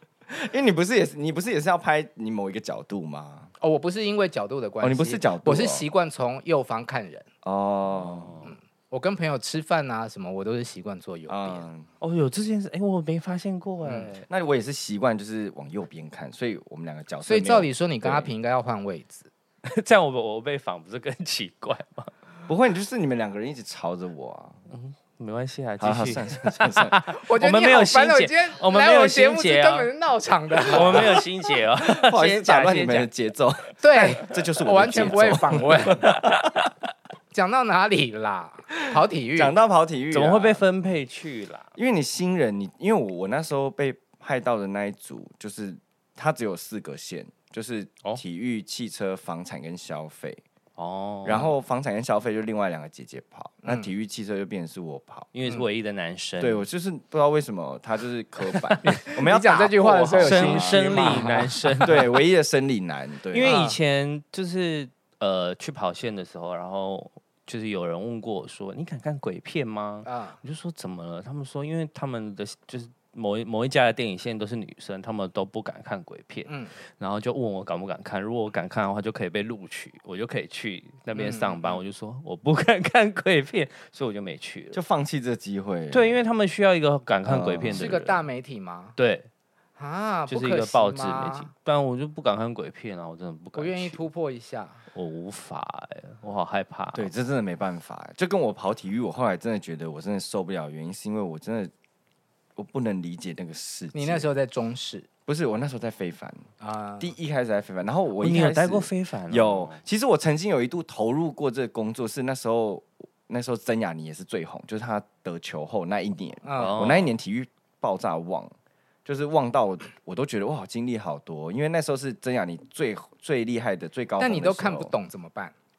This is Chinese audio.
因为你不是也是你不是也是要拍你某一个角度吗？哦，我不是因为角度的关哦系，你不是角度我是哦习惯从右方看人。哦，我跟朋友吃饭啊什么，我都是习惯坐右边。嗯，哦，有这件事，哎，我没发现过嗯哎。 那我也是习惯就是往右边看，所以我们两个角色所以没有照理说，你跟对阿平应该要换位置。这样我我被仿不是更奇怪吗？不会，就是你们两个人一直朝着我啊。没关系啊，好好继续算。算算算，我觉得我们你没有好烦哦心结今天我们来没有我节目心是结啊根本是闹场 的。我们没有心结哦，不好意思先打讲乱你先们的讲节奏，对，这就是我我的 完全节不会奏访问。讲到哪里啦？跑体育，讲到跑体育， 啊怎么会被？分配去啦？因为你新人，你因为我我那时候被派到的那一组，就是它只有四个县，就是哦体育、汽车、房产跟消费。哦，然后房产跟消费就另外两个姐姐跑，那嗯体育、汽车就变成是我跑。因为是唯一的男生，对，我就是不知道为什么他就是刻板。我们要你讲这句话的时候有打心破虚生哈生理嘛男生， 对唯一的生理男，对，因为以前就是呃去跑线的时候，然后就是有人问过我说：“你敢看鬼片吗啊？”，我就说：“怎么了？”他们说：“因为他们的就是某一某一家的电影线都是女生，他们都不敢看鬼片。”嗯然后就问我敢不敢看，如果我敢看的话，就可以被录取，我就可以去那边上嗯班。我就说我不敢看 鬼片，所以我就没去了。就放弃这机会。对，因为他们需要一个敢看鬼嗯片的是人，个大媒体吗？对，啊，就不是一可个惜报纸媒吗体，不然我就不敢看鬼片啊，我真的不敢。我愿意，突破一下。我无法哎、我好害怕、哦对，，这真的没办法。就跟我跑体育，我后来真的觉得我真的受不了，原因是因为我真的我不能理解那个世界。你那时候候在中视不是我那时候在非凡，啊，第一开始在非凡，然后我一哦你开有始待过非凡、哦有，，其实我曾经有一度投入过这个工作，是那时候那时候曾雅妮也是最红，就是她得球后那一年，嗯，我那一年体育爆炸旺。就是旺到我，我都觉得哇，经历好多，因为那时候是曾雅妮最最厉害的、最高峰但的你都时看不候懂怎么办？